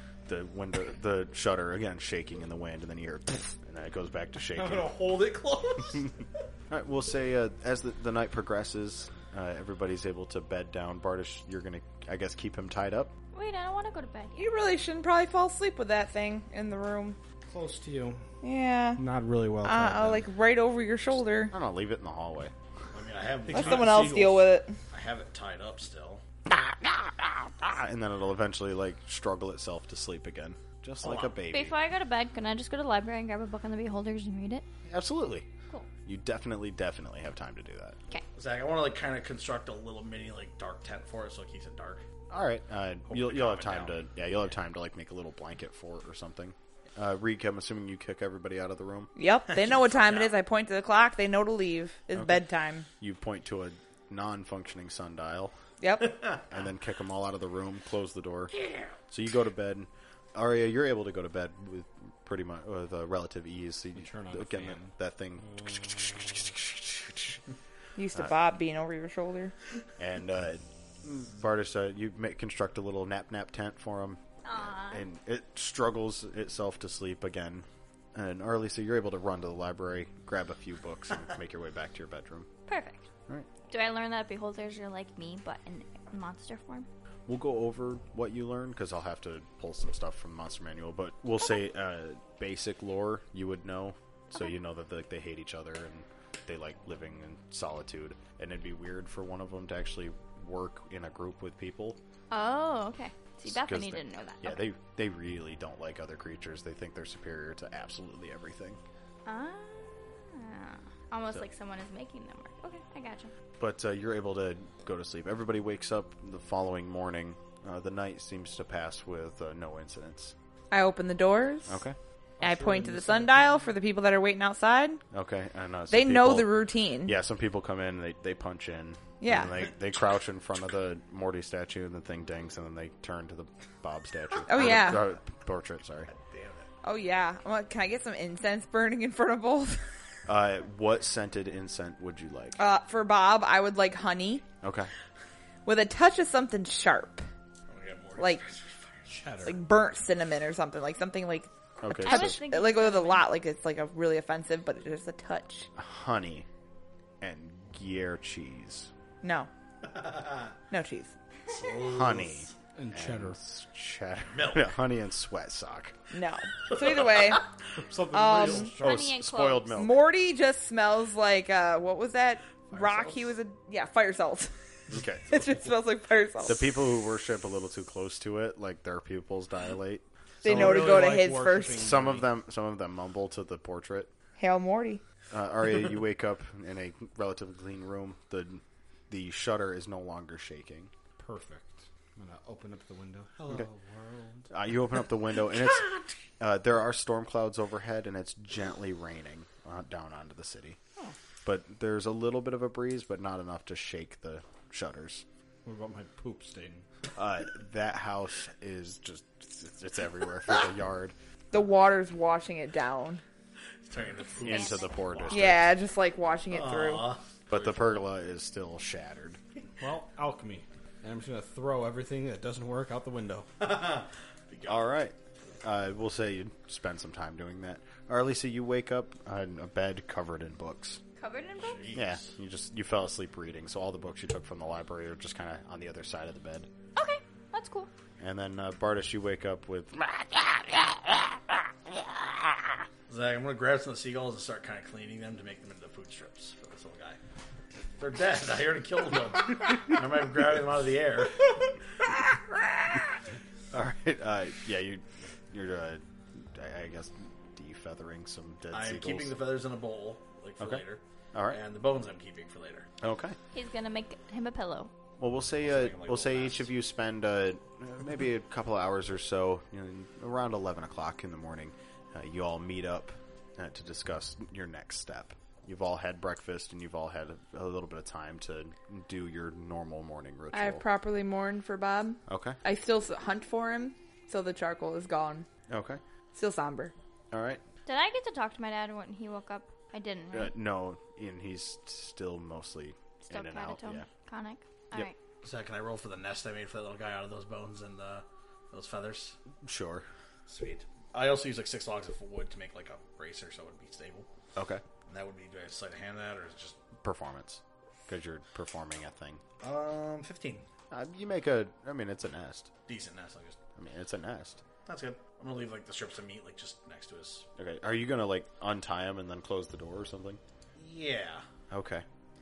the window, the shutter again shaking in the wind, and then you hear, and then it goes back to shaking. hold it close. All right, we'll say uh, as the, the night progresses, uh, everybody's able to bed down. Bartish, you're gonna, I guess, keep him tied up. Wait, I don't want to go to bed yet. You really shouldn't probably fall asleep with that thing in the room. close to you. Yeah. Not really well. Uh, tied uh, then. like right over your shoulder. I don't know, leave it in the hallway. I mean, I have Let someone else deal with it. I have it tied up still. Ah, and then it'll eventually like struggle itself to sleep again, just like a baby. Before I go to bed, can I just go to the library and grab a book on the Beholders and read it? Absolutely, Cool. you definitely, definitely have time to do that. Zach, I want to like kind of construct a little mini like dark tent for it so it keeps it dark. All right, uh, you'll to you'll have calm time it to yeah, you'll have time to like make a little blanket for it or something. Uh, Reek, I'm assuming you kick everybody out of the room. Yep, they know what time it is. I point to the clock. They know to leave. It's bedtime. You point to a non-functioning sundial Yep. and then kick them all out of the room. Close the door. So you go to bed. Arya, you're able to go to bed with pretty much with a relative ease. So you turn on the again, fan. Oh. that, that thing, Used to Bob being over your shoulder. and uh, Bartis, uh, you make, construct a little nap nap tent for him, and it struggles itself to sleep again. And Arlie, so you're able to run to the library, grab a few books, and make your way back to your bedroom. Perfect. All right. Do I learn that Beholders are like me, but in monster form? We'll go over what you learned because I'll have to pull some stuff from Monster Manual, but we'll say uh, basic lore you would know, so you know that like they hate each other and they like living in solitude, and it'd be weird for one of them to actually work in a group with people. Oh, okay. See, 'cause Bethany they- didn't know that. Yeah, okay. they they really don't like other creatures. They think they're superior to absolutely everything. Ah, almost like someone is making them work. Okay, I gotcha. but uh, you're able to go to sleep. Everybody wakes up the following morning. Uh, the night seems to pass with uh, no incidents. I open the doors. Okay. I point to the sundial for the people that are waiting outside. Okay. And uh, some They know people- the routine. Yeah, some people come in. They they punch in. Yeah. and they they crouch in front of the Morty statue, and the thing dings, and then they turn to the Bob statue. Oh, Or the- yeah. uh, portrait. Sorry. Oh yeah. I'm like, can I get some incense burning in front of both? Uh, what scented incense would you like? Uh, for Bob, I would like honey Okay. with a touch of something sharp, like like burnt cinnamon or something, like something like Okay. I So was thinking like with a lot, like it's like a really offensive, but just a touch. honey and Gruyere cheese. No, no cheese. Honey And cheddar. s- cheddar. honey and sweat sock. No. So either way, Something real. Oh, Honey and s- spoiled cloves. milk. Morty just smells like uh, what was that rock? He was a yeah fire salt. Okay. it just smells like fire salt. The people who worship a little too close to it, like their pupils dilate. they Some know to really go to like his worshiping. first. Some of them, some of them mumble to the portrait. Hail Morty. Uh, Arya, you wake up in a relatively clean room. the The shutter is no longer shaking. Perfect. I'm gonna open up the window. Hello, world. Uh, you open up the window, and it's uh, there are storm clouds overhead, and it's gently raining uh, down onto the city. But there's a little bit of a breeze, but not enough to shake the shutters. What about my poop stain? Uh, that house is just it's, it's everywhere through the yard The water's washing it down. Turning the food. into the poor district. Yeah, just like washing it through. But the pergola is still shattered. Well, alchemy. And I'm just gonna throw everything that doesn't work out the window. All right. Uh, we'll say you spend some time doing that. Or Lisa, you wake up on a bed covered in books. Covered in books? Yeah, you just you fell asleep reading, so all the books you took from the library are just kind of on the other side of the bed. Okay, that's cool. And then uh, Bartis, you wake up with Zach, I'm gonna grab some of the seagulls and start kind of cleaning them to make them into food strips for this little guy. They're dead. I already killed them. I might have grabbed them out of the air. all right. Uh, yeah, you you're uh, I- I guess defeathering some dead I'm seagulls. keeping the feathers in a bowl, like for Okay. later. All right. And the bones I'm keeping for later. okay. He's gonna make him a pillow. Well, we'll say uh, thinking, like, we'll the say last- each of you spend uh, maybe a couple of hours or so, you know, around eleven o'clock in the morning. Uh, you all meet up uh, to discuss your next step. You've all had breakfast and you've all had a, a little bit of time to do your normal morning ritual. I've properly mourned for Bob. okay, I still s- hunt for him, so the charcoal is gone. okay, Still somber. all right. Did I get to talk to my dad when he woke up? I didn't, Uh, right? no, and he's still mostly Still in and out. Yeah. catatonic. All Yep. right. Zach, can I roll for the nest I made for that little guy out of those bones and uh, those feathers? Sure. Sweet. I also use like six logs of wood to make like a bracer so it would be stable. Okay. And that would be do I have sleight of hand that or is it just Performance, because you're performing a thing. um fifteen. Uh, you make a. I mean, it's a nest. Decent nest, I just I mean, it's a nest. that's good. I'm gonna leave like the strips of meat like just next to his Okay. Are you gonna like untie him and then close the door or something? Yeah. Okay.